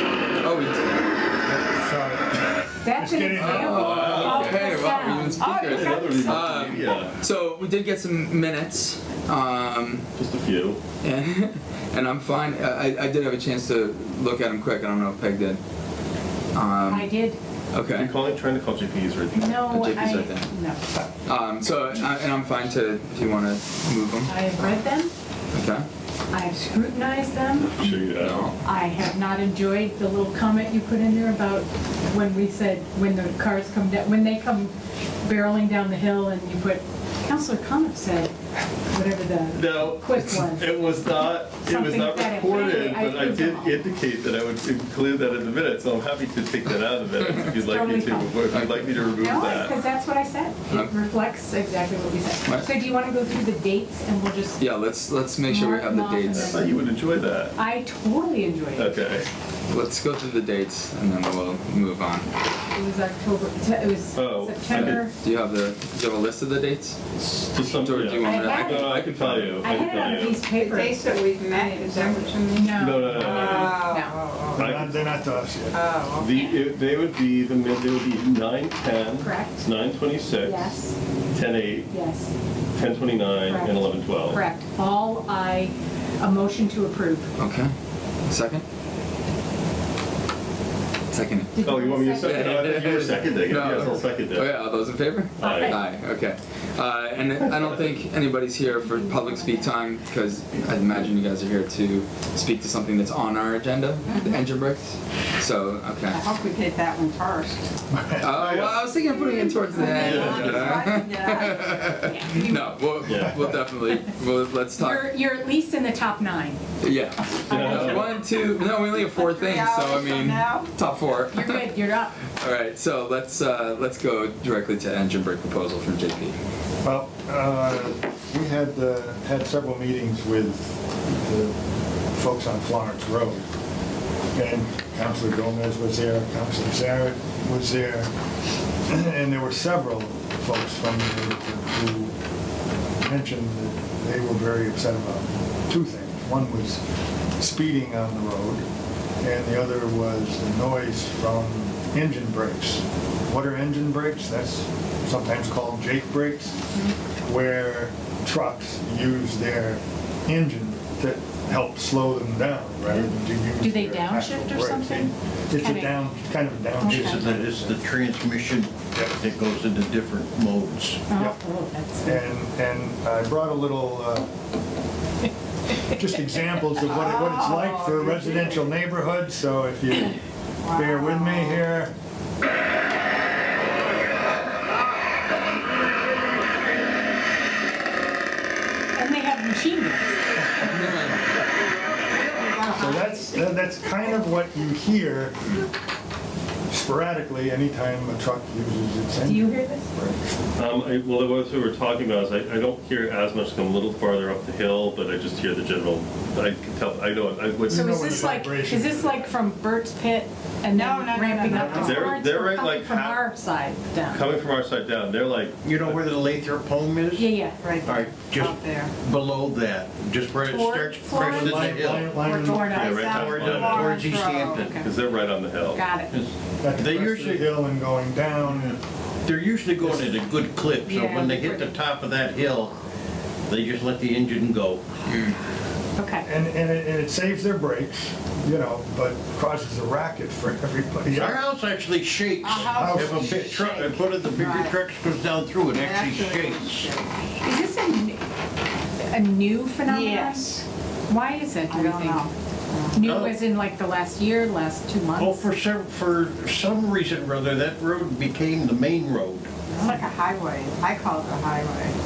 oh, we did. That's an Just kidding. example Oh, of okay, the well, we sound. didn't Oh, speak you got good. the sound. Um, Yeah, So we did get some minutes, um, just a few. and, and I'm fine. Uh, I, I- I did have a chance to look at them quick. I don't know if Peg did. I Um, did, Are okay. you calling, trying to call JP's right now? no, The JP's I, right there. no. Um, so, I- and I'm fine to, if you want to move them. I have read them, Okay? I have scrutinized them, Sure you have. No. I have not enjoyed the little comment you put in there about when we said, when the cars come down, when they come barreling down the hill and you put, Counselor Coniff said, whatever the, No. Quick one. It was not, it was Something not that- recorded, I- I- but I did indicate that I would include that in the minutes, so I'm happy to take that out of the minutes if you'd like Totally me to, fine. if you'd like me to remove no, because that. that's what I said. It Okay. reflects exactly what we said. Right. So do you want to go through the dates and we'll just, Yeah, let's, let's make sure we have the Mark them I dates. off. thought you would enjoy that. I totally enjoyed it. Okay. Let's go through the dates and then we'll move on. It was October, it was Oh, I did- September. Do you have the, do you have a list of the dates? To some, Or do you yeah. want me to? I have it. No, I can tell you. I had can it on a tell you. piece of paper. They said we've met, is that what you mean? No. No, no, no, no, no. Oh, They're not- they're not to us yet. oh, The, it- they would be, the, mid- they would be nine ten. Correct. Nine twenty-six. Yes, Ten eight, yes, ten twenty-nine, Correct. and eleven twelve. correct. All I, a motion to approve. Okay, second? Second. Did Oh, you want me to say- second? No, I think you were seconding. it. No. Yes, I'll second Oh it. yeah, all those in favor? Aye. Aye, okay. Uh, and I don't think anybody's here for public speak time because I imagine you guys are here to speak to something that's on our agenda, the engine bricks. So, I okay. hope we hit that one first. Uh, well, I was thinking of putting it towards the end. you know? Yeah. Yeah. No, we'll, Yeah. we'll definitely, we'll, let's talk. You're, you're at least in the top nine. Yeah. Uh, Yeah. One, two, no, we only have four Three things, so I hours from mean, now? top four. You're good, you're up. All right, so let's, uh, let's go directly to engine brake proposal from JP. Well, uh, we had, uh, had several meetings with the folks on Florence Road. And Councilor Gomez was there, Councilor Zaret was there, and there were several folks from, the- who mentioned that they were very upset about two things. One was speeding on the road, and the other was the noise from engine brakes. What are engine brakes? That's sometimes called Jake brakes, where trucks use their engine to help slow them down rather than to use. Do they their actual downshift or brakes. something? It's Kinda- a down, kind of a Okay. downshift. It's the, it's the transmission that goes into different modes. Yeah. Oh, oh, that's, And, and I brought a little, uh, just examples of what it, what it's like for a residential neighborhood, so if you bear with me here. and they have machine guns. So that's, that- that's kind of what you hear sporadically anytime a truck uses its Do you engine. hear this? Um, I, well, what we were talking about is I, I don't hear as much, 'cause I'm a little farther up the hill, but I just hear the general, I can tell, I know, I would, So know is what this the like, vibration is this is. like from Burt's Pit and No, then no, no, ramping no, up no. to They're- Florence? they're or right, coming like, From half- our side down. coming from our side down, they're like, You know where the Lathrop home is? Yeah, yeah. Right All right, just out there. below that, just where it Toward starts Florence? crashing the Line- hill. line- line Or in the- Florida. Yeah, right down South the uh, line. Florence Towards East Road, Hampton. okay. because they're right on the hill. Got it. At the They crest of the usually- hill and going down. They're usually going at a good clip, so Yeah. when they hit the top of that hill, they just let the engine go. Okay. And, and it, and it saves their brakes, you know, but causes a racket for everybody. Our house actually shakes. Our house If a big truck, if one of the bigger Uh-huh. Right. trucks goes down through, it actually shakes. Is this a, n- a new phenomenon? Yes. Why is it, do I you don't think? know. New Oh. as in like the last year, last two Well, months? for some, for some reason or other, that road became the main road. It's like a highway. I call it a highway.